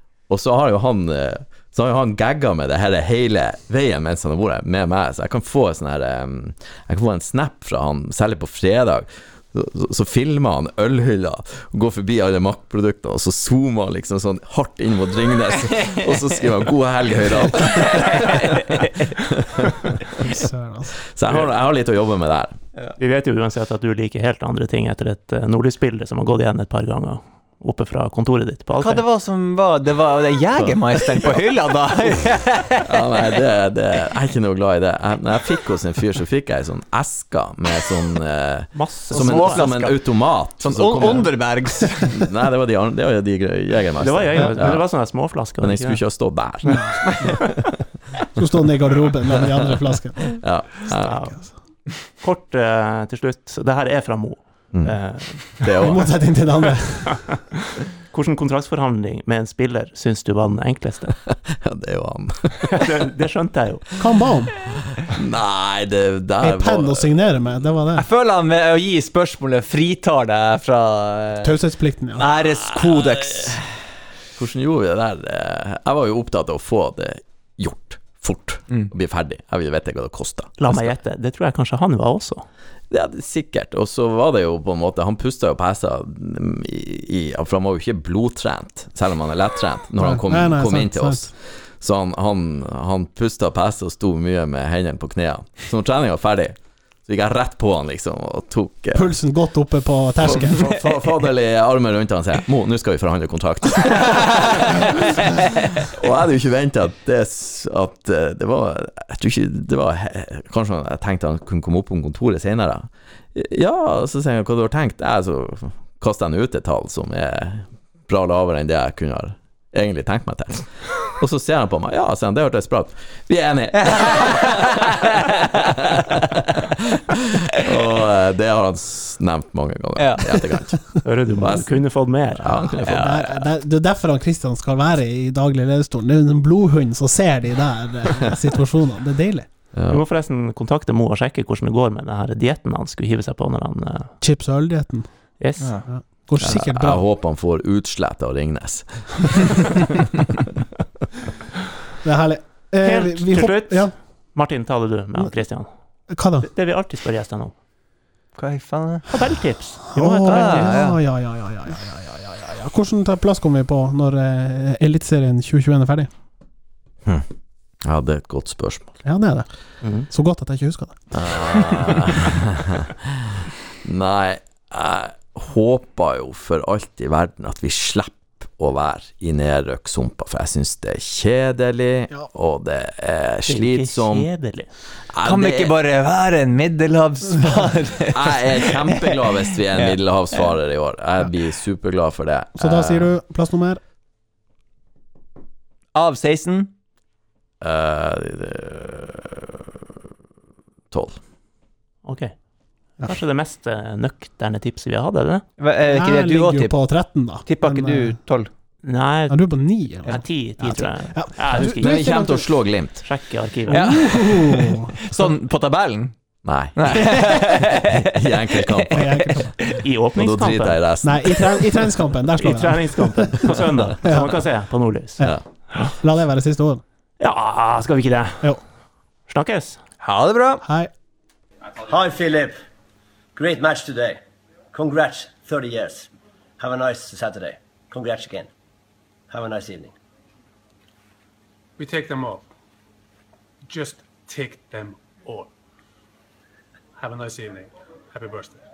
Og så har jo han Så har jo han gagga med det her hele veien mens han har vært med meg, så jeg kan få en sånn her Jeg kan få en snap fra han, særlig på fredag. Så, så, filmer han ølhylla, går forbi alle Mack-produktene, og så zoomer han liksom sånn hardt inn mot Ringnes, og så skriver han 'God helg, Høyre'. Altså. Så jeg har, jeg har litt å jobbe med der. Vi vet jo uansett at du liker helt andre ting etter et uh, nordlysbilde som har gått igjen et par ganger. Oppe fra kontoret ditt på Hva det var som var Det var det Jegermeisteren på hylla, da? Ja, nei, det, det, jeg er ikke noe glad i det. Jeg, når jeg fikk hos en fyr, så fikk jeg ei sånn eske med sånn eh, Masse. som, en, som en automat. Sånn så Underbergs. Nei, det var de, det var de Jegermeister. Det var jeg, men det var sånne småflasker. Men jeg skulle ikke ha stått der. Skulle stå ned i garderoben med de andre flaskene. Ja. Kort eh, til slutt. Det her er fra Mo. Mm. Eh, I motsetning til det andre. Hvilken kontraktsforhandling med en spiller syns du var den enkleste? Ja, det er jo han. det, det skjønte jeg jo. Hva han ba om? Nei, det Ei der penn å signere med, det var det. Jeg føler han ved å gi spørsmålet fritar deg fra eh, Taushetsplikten, ja. æreskodeks. Hvordan gjorde vi det der? Jeg var jo opptatt av å få det gjort fort. Mm. Og bli ferdig. Jeg ville vite hva det kosta. La meg gjette. Det tror jeg kanskje han var også. Ja, er sikkert. Og så var det jo på en måte Han pusta jo pesa i, i For han var jo ikke blodtrent, selv om han er lettrent, når han kom, Nei, nei, kom sant, inn til oss. Så han, han, han pusta pesa og sto mye med hendene på knærne. Så når treninga var ferdig, så gikk jeg rett på han, liksom, og tok eh, Pulsen godt oppe på terskelen. fa- fa- Faderlig armen rundt han og sier Mo, nå skal vi forhandle kontrakt. jeg hadde jo ikke venta at, det at eh, det var Jeg tror ikke det var Kanskje jeg tenkte han kunne komme opp på kontoret senere. Ja, så sier jeg hva du har tenkt. Jeg, så kaster han ut et tall som er bra lavere enn det jeg kunne ha egentlig tenkt meg til. Og så ser han på meg. Ja, sier han, det hørtes bra ut. Vi er enige. og eh, det har han nevnt mange ganger Ja. i etterkant. Hører du, man kunne fått mer. Ja, kunne fått Det er, det er derfor han Kristian skal være i daglig lederstol. Det er en blodhund som ser de der eh, situasjonene. Det er deilig. Du må forresten kontakte Mo og sjekke hvordan det går med den dietten han skulle hive seg på når han eh, Chips og øldietten. Yes. Ja. Går sikkert bra. Jeg, jeg håper han får utslett av Ringnes. det er herlig. Eh, vi, vi til slutt, ja. Martin, taler du med Christian? Hva da? Det, vi alltid spør gjestene om. Hva i faen? Tabelltips. Oh, ja, ja, ja, ja, Hvordan tar plass kommer vi på når eh, Eliteserien 2021 er ferdig? Hm. Ja, det er et godt spørsmål. Ja, det er det. Mm. Så godt at jeg ikke husker det. Nei, jeg, håper jo for alt i verden at vi slipper å være i nedrykksumpa, for jeg syns det er kjedelig, Ja. og det er Det er ikke. Kjedelig. Kan vi ikke bare være en middelhavsfarer? Jeg er kjempeglad hvis vi er en middelhavsfarer i år. Jeg blir superglad for det. Så da sier du plassnummer Av 16? Tolv. Ok. Kanskje det mest eh, nøkterne tipset vi har hatt, er det? Det Jeg ligger jo på 13, da. Tippa ikke du eh, 12? Nei, Ja, du er på 9, eller? ja, ti, ti Ja, tror jeg. Ja. Ja, jeg husker ikke. vi kommer til å slå Glimt. Sjekk i arkivet. Ja. Sånn på tabellen? Nei, Nei. i enkeltkamp. I åpningskampen. resten. Nei, i, tre i treningskampen, der I vi. I treningskampen på søndag, som man kan se på Nordlys. Ja. La det være siste ord. Ja, skal vi ikke det? Jo. Snakkes. Ha det bra. Hei. Hei, Philip. Great match today. Congrats, 30 years. Have a nice Saturday. Congrats again. Have a nice evening. We take them all. Just take them all. Have a nice evening. Happy birthday.